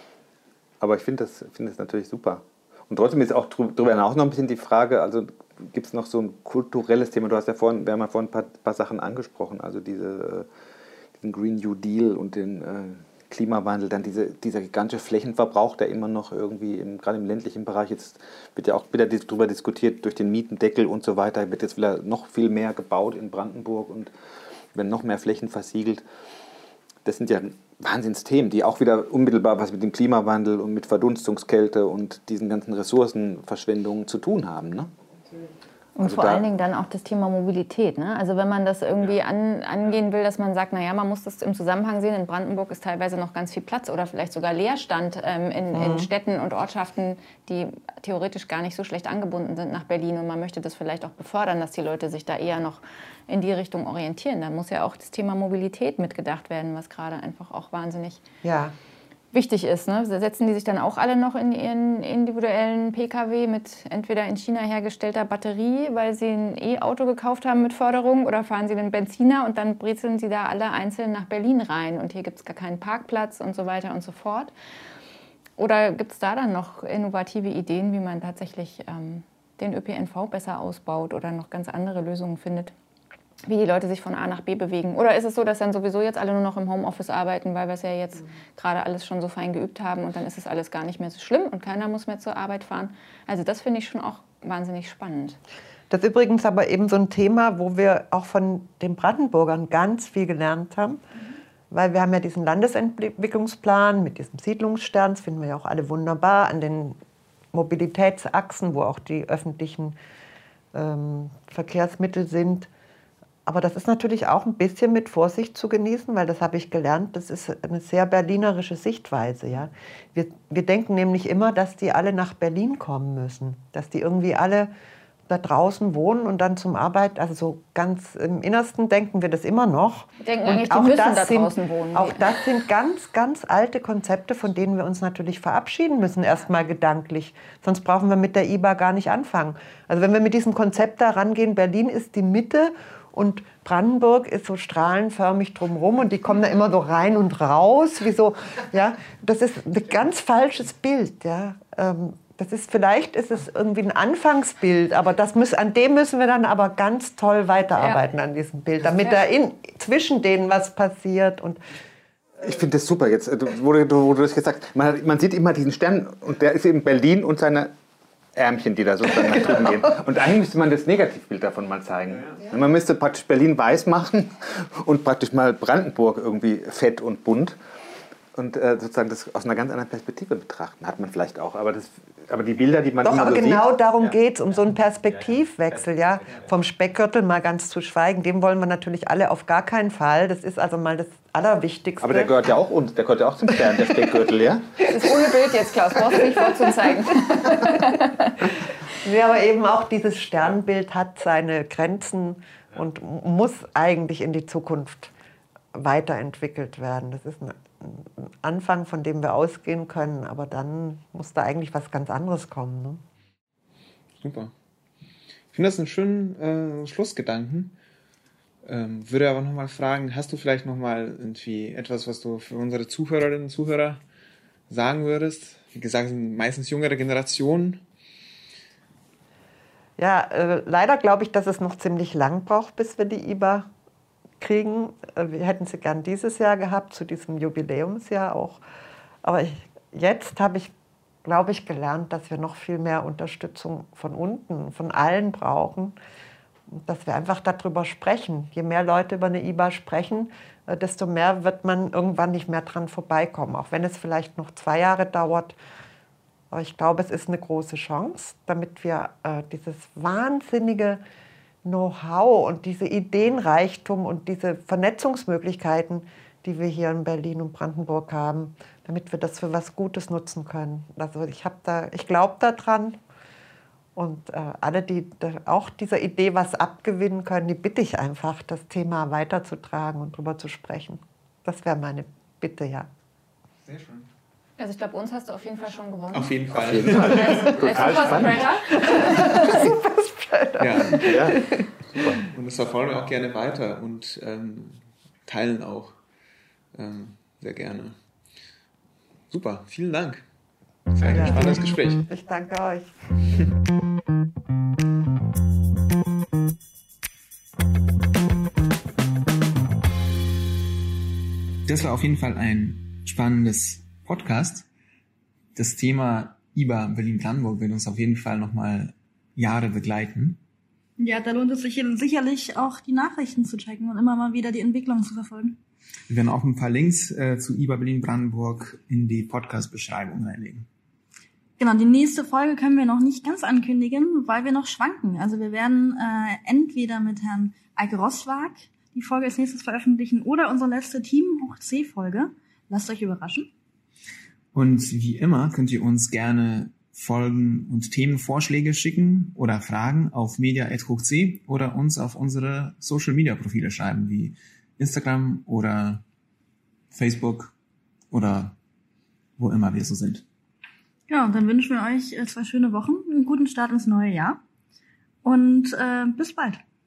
Aber ich finde das, find das natürlich super. Und trotzdem ist auch darüber hinaus noch ein bisschen die Frage, also gibt es noch so ein kulturelles Thema? Du hast ja vorhin, wir haben ja vorhin ein paar, paar Sachen angesprochen, also diese, äh, diesen Green New Deal und den äh, Klimawandel, dann diese, dieser gigantische Flächenverbrauch, der immer noch irgendwie, im, gerade im ländlichen Bereich, jetzt wird ja auch wieder darüber diskutiert, durch den Mietendeckel und so weiter, wird jetzt wieder noch viel mehr gebaut in Brandenburg und werden noch mehr Flächen versiegelt. Das sind ja Wahnsinnsthemen, die auch wieder unmittelbar was mit dem Klimawandel und mit Verdunstungskälte und diesen ganzen Ressourcenverschwendungen zu tun haben. Ne? Und also vor allen Dingen dann auch das Thema Mobilität. Ne? Also wenn man das irgendwie an, angehen will, dass man sagt, naja, man muss das im Zusammenhang sehen, in Brandenburg ist teilweise noch ganz viel Platz oder vielleicht sogar Leerstand ähm, in, mhm. in, Städten und Ortschaften, die theoretisch gar nicht so schlecht angebunden sind nach Berlin. Und man möchte das vielleicht auch befördern, dass die Leute sich da eher noch in die Richtung orientieren. Da muss ja auch das Thema Mobilität mitgedacht werden, was gerade einfach auch wahnsinnig ja wichtig ist. Ne? Setzen die sich dann auch alle noch in ihren individuellen Pkw mit entweder in China hergestellter Batterie, weil sie ein E-Auto gekauft haben mit Förderung, oder fahren sie einen Benziner und dann brezeln sie da alle einzeln nach Berlin rein und hier gibt es gar keinen Parkplatz und so weiter und so fort. Oder gibt es da dann noch innovative Ideen, wie man tatsächlich ähm, den ÖPNV besser ausbaut oder noch ganz andere Lösungen findet? Wie die Leute sich von A nach B bewegen? Oder ist es so, dass dann sowieso jetzt alle nur noch im Homeoffice arbeiten, weil wir es ja jetzt mhm. gerade alles schon so fein geübt haben und dann ist es alles gar nicht mehr so schlimm und keiner muss mehr zur Arbeit fahren? Also das finde ich schon auch wahnsinnig spannend. Das ist übrigens aber eben so ein Thema, wo wir auch von den Brandenburgern ganz viel gelernt haben. Mhm. Weil wir haben ja diesen Landesentwicklungsplan mit diesem Siedlungsstern, das finden wir ja auch alle wunderbar, an den Mobilitätsachsen, wo auch die öffentlichen ähm, Verkehrsmittel sind. Aber das ist natürlich auch ein bisschen mit Vorsicht zu genießen, weil das habe ich gelernt, das ist eine sehr berlinerische Sichtweise. Ja? Wir, wir denken nämlich immer, dass die alle nach Berlin kommen müssen, dass die irgendwie alle da draußen wohnen und dann zum Arbeit, also so ganz im Innersten denken wir das immer noch. Wir denken eigentlich, die müssen da sind, draußen wohnen. Auch das sind ganz, ganz alte Konzepte, von denen wir uns natürlich verabschieden müssen, erstmal gedanklich. Sonst brauchen wir mit der IBA gar nicht anfangen. Also wenn wir mit diesem Konzept da rangehen, Berlin ist die Mitte und Brandenburg ist so strahlenförmig drumherum und die kommen da immer so rein und raus, wie so, ja, das ist ein ganz falsches Bild, ja. Ähm, das ist, vielleicht ist es irgendwie ein Anfangsbild, aber das muss, an dem müssen wir dann aber ganz toll weiterarbeiten, ja. an diesem Bild, damit da in, zwischen denen was passiert und ich finde das super jetzt, du, wo du das gesagt. Man, man, sieht immer diesen Stern und der ist in Berlin und seine Ärmchen, die da sozusagen nach drüben gehen. Und eigentlich müsste man das Negativbild davon mal zeigen. Ja. Man müsste praktisch Berlin weiß machen und praktisch mal Brandenburg irgendwie fett und bunt und äh, sozusagen das aus einer ganz anderen Perspektive betrachten. Hat man vielleicht auch, aber, das, aber die Bilder, die man Doch, aber so genau sieht, darum ja. geht es, um so einen Perspektivwechsel, ja. Vom Speckgürtel mal ganz zu schweigen, dem wollen wir natürlich alle auf gar keinen Fall. Das ist also mal das Allerwichtigste. Aber der gehört ja auch, und der gehört ja auch zum Stern, der Speckgürtel, ja? Das ist ohne Bild jetzt, Klaus, brauchst du nicht vorzuzeigen. ja, aber eben auch dieses Sternbild hat seine Grenzen und muss eigentlich in die Zukunft weiterentwickelt werden. Das ist ein Anfang, von dem wir ausgehen können, aber dann muss da eigentlich was ganz anderes kommen. Ne? Super. Ich finde das einen schönen äh, Schlussgedanken. Ähm, würde aber nochmal fragen, hast du vielleicht nochmal irgendwie etwas, was du für unsere Zuhörerinnen und Zuhörer sagen würdest? Wie gesagt, sind meistens jüngere Generationen. Ja, äh, leider glaube ich, dass es noch ziemlich lang braucht, bis wir die IBA kriegen. Äh, wir hätten sie gern dieses Jahr gehabt, zu diesem Jubiläumsjahr auch. Aber ich, jetzt habe ich, glaube ich, gelernt, dass wir noch viel mehr Unterstützung von unten, von allen brauchen. Dass wir einfach darüber sprechen. Je mehr Leute über eine IBA sprechen, äh, desto mehr wird man irgendwann nicht mehr dran vorbeikommen. Auch wenn es vielleicht noch zwei Jahre dauert. Aber ich glaube, es ist eine große Chance, damit wir äh, dieses wahnsinnige Know-how und diese Ideenreichtum und diese Vernetzungsmöglichkeiten, die wir hier in Berlin und Brandenburg haben, damit wir das für was Gutes nutzen können. Also ich habe da, ich glaube daran und äh, alle, die auch dieser Idee was abgewinnen können, die bitte ich einfach, das Thema weiterzutragen und darüber zu sprechen. Das wäre meine Bitte, ja. Sehr schön. Also ich glaube, uns hast du auf jeden Fall schon gewonnen. Auf jeden Fall. Auf jeden Fall. Als, als Ja, ja. Super. Und das verfolgen wir auch gerne weiter und ähm, teilen auch ähm, sehr gerne. Super, vielen Dank. Sehr ein spannendes Gespräch. Ich danke euch. Das war auf jeden Fall ein spannendes Podcast. Das Thema IBA Berlin-Brandenburg wird uns auf jeden Fall nochmal Jahre begleiten. Ja, da lohnt es sich sicherlich auch die Nachrichten zu checken und immer mal wieder die Entwicklung zu verfolgen. Wir werden auch ein paar Links äh, zu IBA Berlin-Brandenburg in die Podcast-Beschreibung reinlegen. Genau, die nächste Folge können wir noch nicht ganz ankündigen, weil wir noch schwanken. Also wir werden äh, entweder mit Herrn Eike Rosswag die Folge als nächstes veröffentlichen oder unsere letzte Team Hoch C-Folge. Lasst euch überraschen. Und wie immer könnt ihr uns gerne Folgen und Themenvorschläge schicken oder Fragen auf media.hochc oder uns auf unsere Social Media Profile schreiben, wie Instagram oder Facebook oder wo immer wir so sind. Ja, und dann wünschen wir euch äh, zwei schöne Wochen, einen guten Start ins neue Jahr und äh, bis bald.